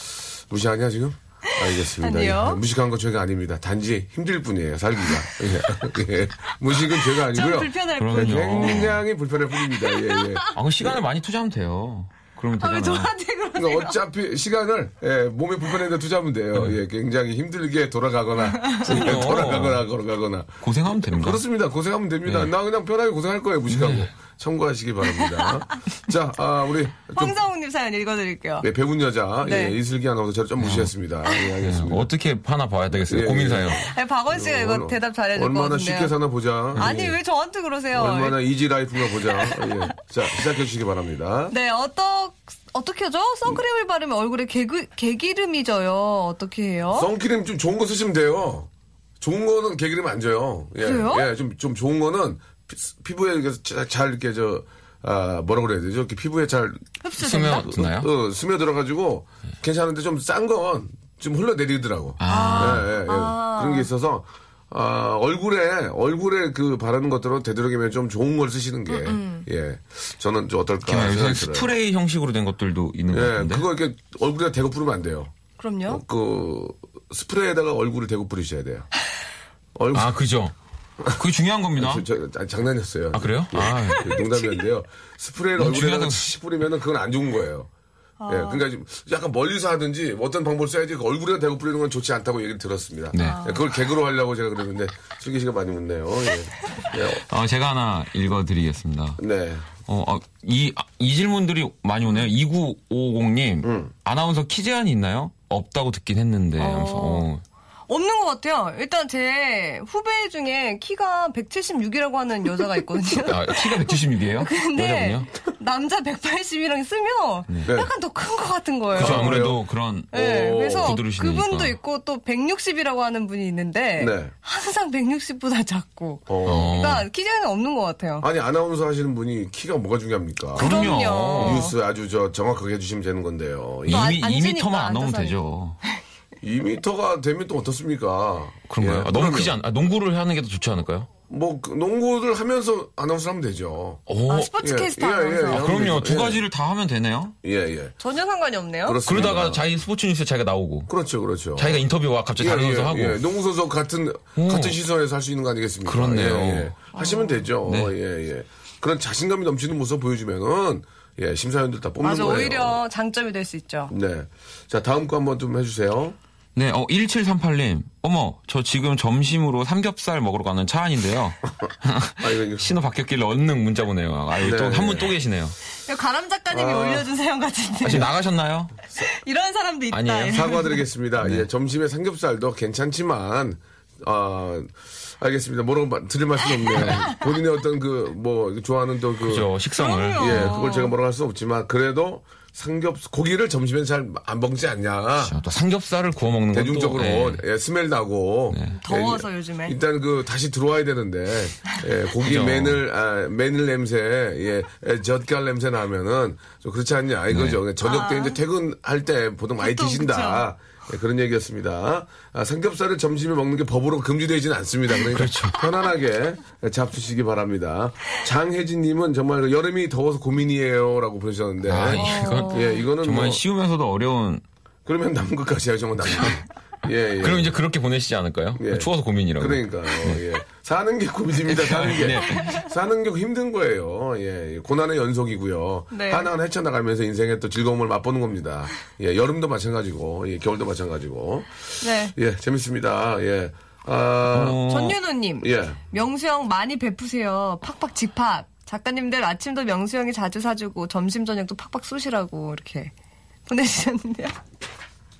무시하냐, 지금? 알겠습니다. 아니요. 예. 무식한 건 죄가 아닙니다. 단지 힘들 뿐이에요, 살기가. 예. 예. 무식은 죄가 좀 아니고요. 불편할 그러면- 뿐. 굉장히 불편할 뿐입니다. 예, 예. 아, 그 시간을 많이 투자하면 돼요. 그러면 아, 왜 되잖아. 저한테 그러세요? 네. 그러니까 어차피 시간을 예, 몸에 불편했는데 투자하면 돼요. 예, 굉장히 힘들게 돌아가거나 예, 그럼요. 돌아가거나 걸어가거나 고생하면 됩니다. 그렇습니다. 고생하면 됩니다. 네. 나 그냥 편하게 고생할 거예요. 무식하고 참고하시기 바랍니다. 자, 아, 우리 좀, 황정우님 사연 읽어드릴게요. 예, 배운 여자 네. 예, 이슬기 아나운서 저를 좀 무시했습니다. 예, 예, 알겠습니다. 어떻게 파나 봐야 되겠어요. 예, 고민사요. 아니, 박원 씨가 이거 얼마- 대답 잘해줄 것 얼마나 같은데요. 쉽게 사나 보자. 아니 예. 왜 저한테 그러세요? 얼마나 이지 라이프인가 보자. 예. 자, 시작해 주시기 바랍니다. 네 어떡 어떻게 하죠? 선크림을 바르면 얼굴에 개그, 개기름이 져요. 어떻게 해요? 선크림 좀 좋은 거 쓰시면 돼요. 좋은 거는 개기름 안 져요. 예. 그래요? 예, 좀, 좀 좋은 거는 피, 부에 이렇게 자- 잘 이렇게 저, 아, 뭐라 그래야 되죠? 이렇게 피부에 잘, 흡수된다? 쓰면 나요? 어, 스며들어가지고 괜찮은데 좀 싼 건 좀 흘러내리더라고. 아. 예, 예, 예. 그런 게 있어서, 아, 얼굴에, 얼굴에 그 바르는 것들은 되도록이면 좀 좋은 걸 쓰시는 게, 예. 저는 좀 어떨까. 그냥 요새 생각이 들어요. 스프레이 형식으로 된 것들도 있는 것 아, 예, 같은데. 그거 이렇게 얼굴에 대고 뿌리면 안 돼요. 그럼요. 어. 그 스프레이에다가 얼굴을 대고 뿌리셔야 돼요. 얼굴 아, 그죠. 그게 중요한 겁니다. 저, 저, 아, 장난이었어요. 아, 그래요? 아, 그 농담이었는데요. 스프레이를 너무 얼굴에다가 중요하다고. 치 뿌리면은 그건 안 좋은 거예요. 예, 그러니까 좀 약간 멀리서 하든지 어떤 방법을 써야지 그 얼굴에 대고 뿌리는 건 좋지 않다고 얘기를 들었습니다. 네. 예, 그걸 개그로 하려고 제가 그랬는데 슬기 씨가 많이 웃네요. 예. 예, 어, 어, 제가 하나 읽어드리겠습니다. 네. 어, 아, 이, 아, 이 질문들이 많이 오네요. 2950님, 아나운서 키 제한이 있나요? 없다고 듣긴 했는데, 하면서, 어. 없는 것 같아요. 일단 제 후배 중에 키가 176이라고 하는 여자가 있거든요. 아, 키가 176이에요? 근데 여자분요? 아, 남자 180이랑 쓰면 네. 약간 더 큰 것 같은 거예요. 그죠, 아, 그렇죠. 아무래도 그런. 네, 오, 그래서 구두르시니까. 그분도 있고 또 160이라고 하는 분이 있는데 네. 항상 160보다 작고 어. 어. 그러니까 키자는 없는 것 같아요. 아니 아나운서 하시는 분이 키가 뭐가 중요합니까? 그럼요. 그럼요. 뉴스 아주 저 정확하게 해주시면 되는 건데요. 이- 안- 2미, 안 쓰니까 2미터만 안 안 넘으면 떠서요. 되죠. 2미터가 되면 또 어떻습니까? 그런가요? 예, 아, 너무 그럼요. 크지 않, 아, 농구를 하는 게 더 좋지 않을까요? 뭐 그, 농구를 하면서 아나운서를 하면 되죠. 오, 아, 스포츠 예, 캐스터 예, 예, 아나운서. 예. 아, 어, 그럼요. 예. 두 가지를 다 하면 되네요. 예, 예. 전혀 상관이 없네요. 그렇습니다. 그러다가 자기 스포츠 뉴스에 자기가 나오고, 그렇죠, 그렇죠. 자기가 인터뷰와 갑자기 예, 다른 선수 하고. 음. 농구 선수 같은 같은 시선에서 할 수 있는 거 아니겠습니까? 그렇네요. 네. 예, 예. 아. 하시면 되죠. 예, 예. 그런 자신감이 넘치는 모습 보여주면은 예, 심사위원들 다 뽑는 맞아 거예요. 오히려 장점이 될 수 있죠. 네. 자, 다음 거 한번 좀 해주세요. 네, 어, 1738님. 어머, 저 지금 점심으로 삼겹살 먹으러 가는 차 안인데요. 아, 이거, 이거. 신호 바뀌었길래 얼른 문자 보내요. 아, 여기 또, 네. 한 분 또 계시네요. 가람 작가님이 아. 올려준 사연 아, 같은데 지금 나가셨나요? 이런 사람도 있다. 아니에요? 이런. 사과드리겠습니다. 네. 예, 점심에 삼겹살도 괜찮지만, 아, 알겠습니다. 뭐라고 마- 드릴 말씀이 없네요. 본인의 어떤 그, 뭐, 좋아하는 또 그. 그죠, 식성을. 그럼요. 예, 그걸 제가 뭐라고 할 수는 없지만, 그래도 삼겹, 고기를 점심엔 잘 안 먹지 않냐. 자, 또 삼겹살을 구워 먹는 것도. 네. 대중적으로 예. 예, 스멜 나고 더워서 예, 요즘에. 일단 그 다시 들어와야 되는데 예, 고기 그죠. 매늘 아, 매늘 냄새 예, 예, 젓갈 냄새 나면은 좀 그렇지 않냐 아, 이거죠 네. 저녁 때 이제 퇴근할 때 보통 많이 아. 보통 드신다 예, 그런 얘기였습니다 아, 삼겹살을 점심에 먹는 게 법으로 금지되지는 않습니다 그러니까 그렇죠. 편안하게 잡수시기 바랍니다 장혜진님은 정말 그 여름이 더워서 고민이에요라고 보내주셨는데 아, 이건 네. 어. 예 이거는 정말 뭐, 쉬우면서도 어려운. 그러면 남은 것까지 해야죠 뭐 남은 거. 예, 예. 그럼 이제 그렇게 보내시지 않을까요? 예. 추워서 고민이라고. 그러니까요. 예. 사는 게 고민입니다. 사는 게 사는 게 힘든 거예요. 예. 고난의 연속이고요. 네. 하나하나 헤쳐나가면서 인생의 또 즐거움을 맛보는 겁니다. 예. 여름도 마찬가지고, 예. 겨울도 마찬가지고. 네. 예. 재밌습니다. 예. 아, 어, 전윤호님. 예. 명수형 많이 베푸세요. 팍팍 집합. 작가님들 아침도 명수형이 자주 사주고 점심 저녁도 팍팍 쏘시라고 이렇게 보내주셨는데요.